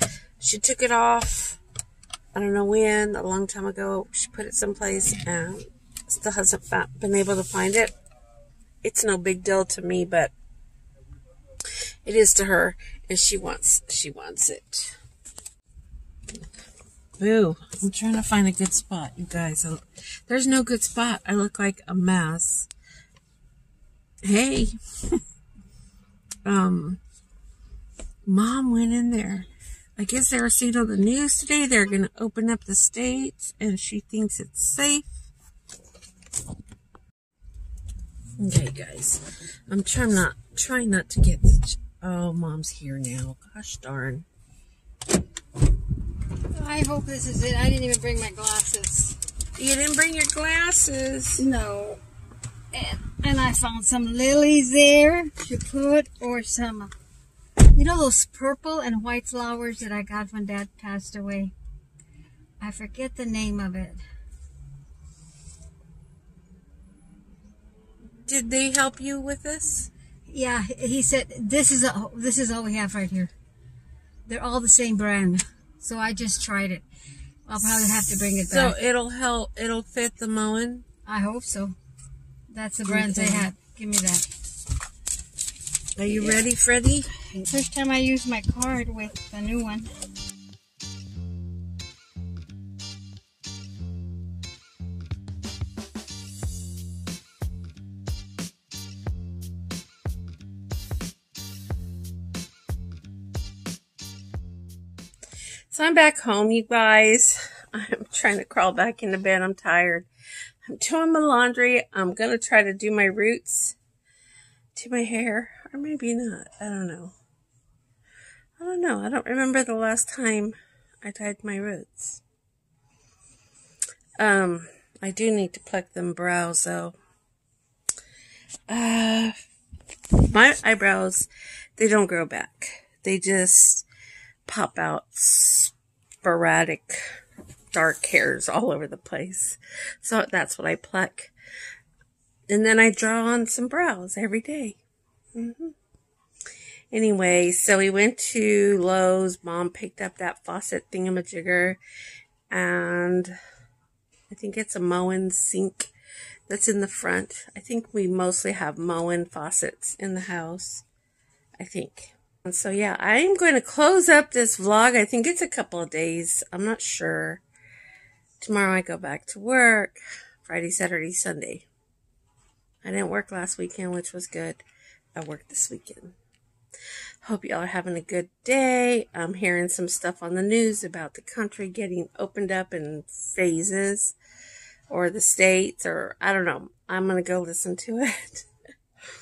She took it off. I don't know when. A long time ago. She put it someplace and still hasn't been able to find it. It's no big deal to me, but it is to her, and she wants she wants it. Boo. I'm trying to find a good spot, you guys. There's no good spot. I look like a mess. Hey. um, mom went in there. I guess they were seeing on the news today. They're going to open up the states, and she thinks it's safe. Okay, guys. I'm trying not trying not to get. Oh, mom's here now. Gosh darn. Oh, I hope this is it. I didn't even bring my glasses. You didn't bring your glasses. No. And, and I found some lilies there to put, or some, you know, those purple and white flowers that I got when Dad passed away. I forget the name of it. Did they help you with this? Yeah, he said this is a, this is all we have right here. They're all the same brand, so I just tried it. I'll probably have to bring it So back. So it'll help. It'll fit the Moen. I hope so. That's the brand they had. Give me that. Are you ready, Freddie? First time I used my card with the new one. So I'm back home, you guys. I'm trying to crawl back into bed. I'm tired. I'm doing my laundry. I'm going to try to do my roots to my hair. Or maybe not. I don't know. I don't know. I don't remember the last time I dyed my roots. Um, I do need to pluck them brows though. Uh, my eyebrows, they don't grow back. They just pop out sporadic dark hairs all over the place. So that's what I pluck. And then I draw on some brows every day. Mm-hmm. Anyway, so we went to Lowe's. Mom picked up that faucet thingamajigger. And I think it's a Moen sink that's in the front. I think we mostly have Moen faucets in the house. I think. So yeah, I'm going to close up this vlog. I think it's a couple of days. I'm not sure. Tomorrow I go back to work. Friday, Saturday, Sunday. I didn't work last weekend, which was good. I worked this weekend. Hope y'all are having a good day. I'm hearing some stuff on the news about the country getting opened up in phases or the states or I don't know. I'm going to go listen to it.